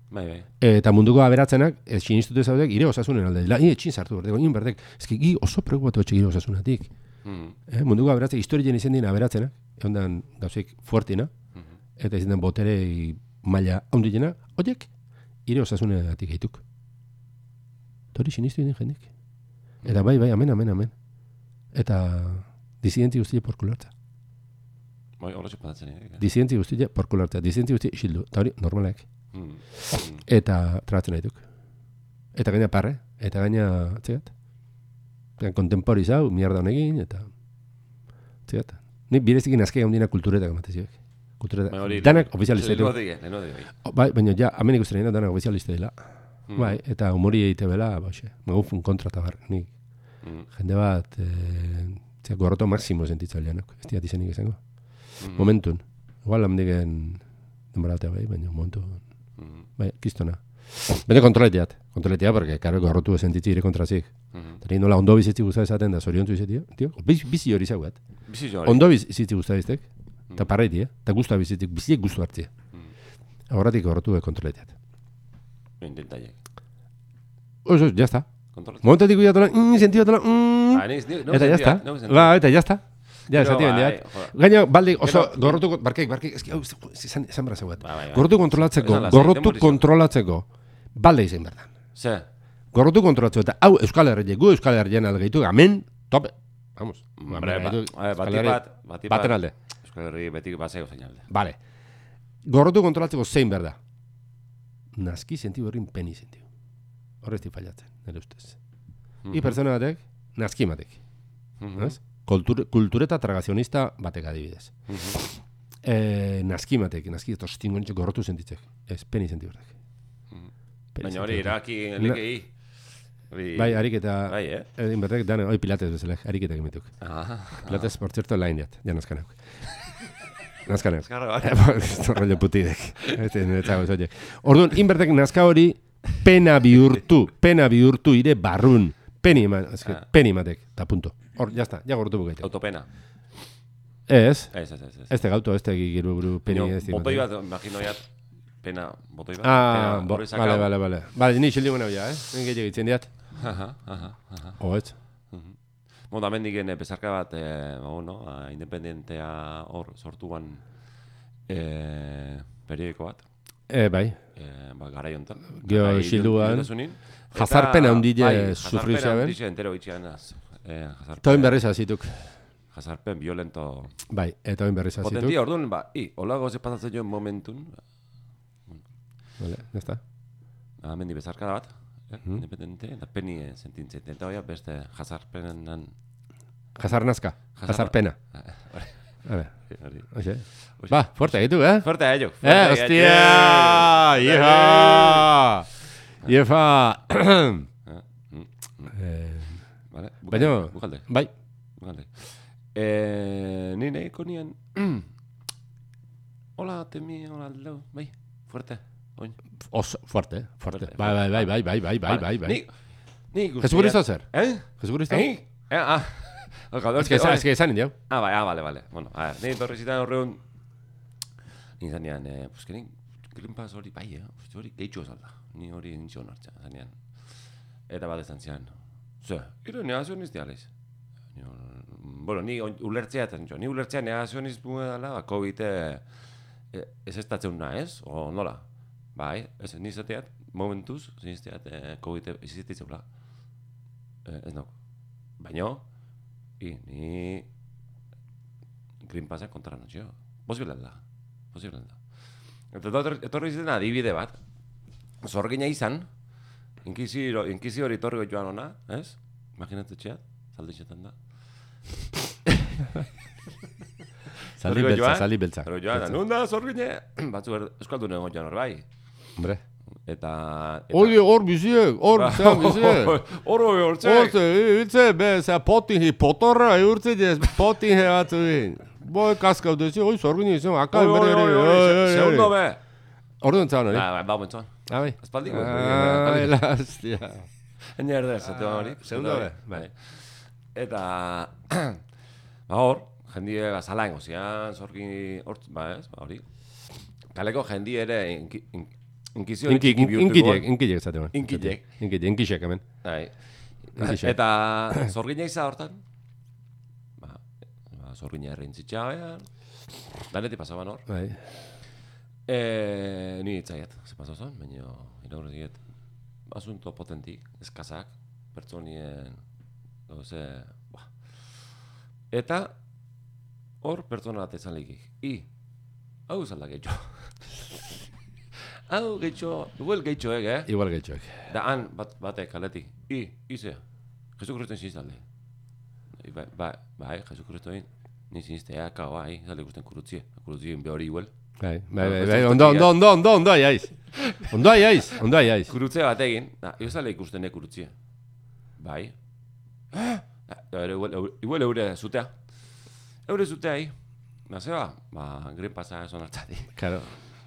bai, bai, Eta munduko aberatzenak, ez sinistute zaudek, ire osasunen alde. La, ni etxin sartu berdeko, in berdek. Ez ki, gi oso preokupatu etxe gire osasunatik. Mhm, Eh, munduko aberatzek, historien izen dien aberatzenak, egon den gauzek fuertina, mhm. eta izen den botere maila haundilena, horiek, ire osasunen atik gaituk. Tori sinistu egin jendik. Eta bai, bai, amen, amen, amen. Eta disidenti guztia porkulartza. Bai, hola txepatatzen, eh? Disidenti guztia porkulartza. Disidenti guztia isildu. Eta hori, normalak. Mhm, mhm. Eta trabatzen nahi duk. Eta gaina parre, eta gaina txegat. Eta kontemporizau, mierda honekin, eta... Txegat. Nik birezikin azkei handina kulturetak amatezioek. Kulturetak. Bai, hori- Danak ofizialista Lehenengo ditu. dira, lehenengo dira. Bai, baina ja, hemen ikusten dira danak ofizialista dela. Mm. Bai, eta humori egite bela, bauxe. Magufun kontra eta bar. Nik Mm, jende bat, eh, txea, gorroto maksimo sentitza lehanok. Ez diat izenik izango. mm, Momentun. Igual amdigen denbora batea bai, baina momentu mm, Bai, kistona. Bene kontroletiat. Kontroletia, porque, karo, gorrotu sentitzi ire kontrazik. mm. Tari nola ondo bizitzi guztia esaten da, zoriontu izetia, tio? Biz, bizi hori zauat. Bizi joan. Ondo bizitzi guztia biztek, Mm. eta parraiti, eh? Eta guztua bizitik, biziek guztu hartzia. Hmm. Horretik gorrotu e kontroletiat. Intentaiek. Oso, ya está. Kontrolatzen. Momentatik guiatola, mm, sentidotola, mm, Ah, neiz, neu- neu eta sentia, ya está. neu sentia. Ba, eta ya está. Ja, Gero, esati bai, bendiat. joder. Gaina, balde, oso, Gero- gorrotu, barkek, barkek, eski, hau, izan izan bera zauat. Ba, bai, bai. Gorrotu kontrolatzeko, Esan lasai, gorrotu denbora izan. kontrolatzeko, balde izan berdan. Ze, gorrotu kontrolatzu eta hau Euskal Herriak gu Euskal Herrian algeitu, amen, tope. Vamos. Hombre, ba, algeitu, eh, Euskal batik Herri- bat, batik bat, baten alde. Euskal Herri betik bazeo zein alde. Vale. Gorrotu kontrolatzeko zein behar da? Naski sentiu berrin peni sentiu. Horrezti fallatzen, nire ustez. Mhm. I pertsona batek, naski matek. Mhm. ez? Kultur, kultureta tragazionista batek adibidez. Mhm. Eh, naski matek, naski tostingonitxo gorrotu sentitzek. Ez, peni sentiu berdak. Mhm. Baina hori, iraki elikei. Hori- Bai, harik eta... Bai, eh? Egin berdak, dana, oi pilates bezala, harik eta gemituk. Ah, Pilates, por cierto, lain jat, ja nazkanak. nazkanak. eskarra bai. Esto rollo putidek. Este niretzako ez horiek. Orduan, inbertek nazka hori pena bihurtu, pena bihurtu ire barrun. Peni eman, ezke, Ah. peni ematek, eta punto. Hor, jazta, ja gortu bukaite. Autopena. Ez, Ez, ez, ez. ez. ez te gauto, ez te giru buru peni Baina, ez di Botoi ematek. bat, imagino jat, pena, botoi bat. Ah, pena, bo, hori sakau. vale, vale, vale. Vale, ni xildi gona bila, eh? Nik gehiago itzen diat. Aha, aha, aha. Oetz. Bueno, hemen digen bezarka bat, eh, ba, bueno, ah, independentea hor sortuan eh, periodiko bat. Eh, bai. Eh, ba, garai honetan. Gero Garai xilduan, juntasunin. Eta, jazarpen eh, handile bai, sufri jazarpen zaben. handile entero itxian az. Eh, Eta oin jazarpen, berriz azituk. jazarpen violento Bai, eta oin berriz azituk. Potentia, orduan, ba, i, olago ze pasatzen joan momentun, Vale, jazta. hemen bezarka bat, eh? Mhm. independente, eta peni eh, sentintzen, eta hoia beste jazarpenan... Jazar nazka, jazar pena. Ah, eh, A ver, Hori. oxe. Ba, fuerte egitu, eh? Fuerte a ello. fuerte a Eh, ello. hostia! Eh, Iefa! Iefa! Eh, mm, Eh, Vale, bukalde, Baina- bukalde, bai, bukalde. Eh, ni nahiko nien... Hola, temi, hola, aldau, bai, fuerte, oin. oso, fuerte, eh, fuerte. Fuerte, Bai, bai, bai, bai, bai, bai, bai, bai, bai. Ni, ni guztiak... Jesu Kristo zer? Eh? Jesu Kristo? Eh? Eh, ah. Ez que esan, ez que esan, indiau. Ah, bai, ah, bale, bale. Bueno, a ver, nahi torri zitan horreun... Nizan nian, eh, pues que nik Green Pass hori, bai, eh, uste hori gehitxo ezalda. Ni hori nintxo onartza, zan nian. Eta bat ezan zian. Ze, gero negazionizti alaiz. Ni, mm, Bueno, ni on- ulertzea eta nintxo. Ni ulertzea negazionizmu edala, ba, COVID eh, eh, ez ez tatzeuna, ez? O nola? Bai, ez, ni zateat, momentuz, zinizteat, eh, COVID ez ez tatzeuna. Eh, ez nauk. Baina, I, ni Green Passa kontra notxio. Posible da. Posible da. Eta etor- etorri ziren adibide bat. Zorgina izan, inkizio, inkizio hori torri joan ona, ez? Imaginatze txea, zaldi txetan da. Zaldi Zorriko beltza, joan, zaldi beltza. Pero joan, Beltza. nunda zorgine, batzu er, euskaldun egon joan hor bai. Hombre. Eta... eta Oie, hor biziek, hor Ba, biziek, biziek. Hor hori hortzek. Hortze, hiltze, be, zea potihi, potorra, hiltze, ez potihi batzu egin. Boi, kaskau dezi, oi, zorgin izan, akal Hor berri, hori hori, hori Segundo be. Orduan zaun hori? Ba, ba, ba, mentzuan. Ah, bai. Aspaldi, bai, Ai, aspaldi. lastia. Ene erde, zate hori. segundo zate hori. be, Ah, bai. Eta, ba hor, jendie bazala ingo zian, zorki, hor, ba ez, ba hori. Kaleko jendie ere inki, in, inkizio Inki, txiki bihurtu inkilek, dugu. inkilek zaten. hori. Inkilek. Inkilek, inkilek hemen. Bai. Inkilek. Eta zorgina iza hortan, ba, ba zorgina errein zitxabean, danetik pasaban hor. Bai. E, ni itzaiat, ze pasau zen, baina iraurriet asunto potentik, eskazak, pertsonien gauze, ba. Eta hor pertsona bat ezan likik. I, hau zalda gehitxo. hau gehitxo, igual gehitxo ege, eh? Igual gehitxoak. Da han bat, batek kaletik. I, ize, Jesu Kristo ziniztalde. Bai, bai, bai, Jesu Kristo egin. Ni ziniztea, kao, bai, zalde ikusten kurutzie. Kurutzien behori igual. Bai, bai, Ah, bai, ez bai, dut ondo, egia. ondo, ondo, ondo, ondo, aiz. Ondo, aiz, ondo, aiz. Kurutze bat egin, da, eusale ikusten ne kurutzia. Bai. Da, da, ere, igual eure- igual eure zutea. Eure zutea, hi. Nazeba, ba, gren pasa ez onartzati. Claro.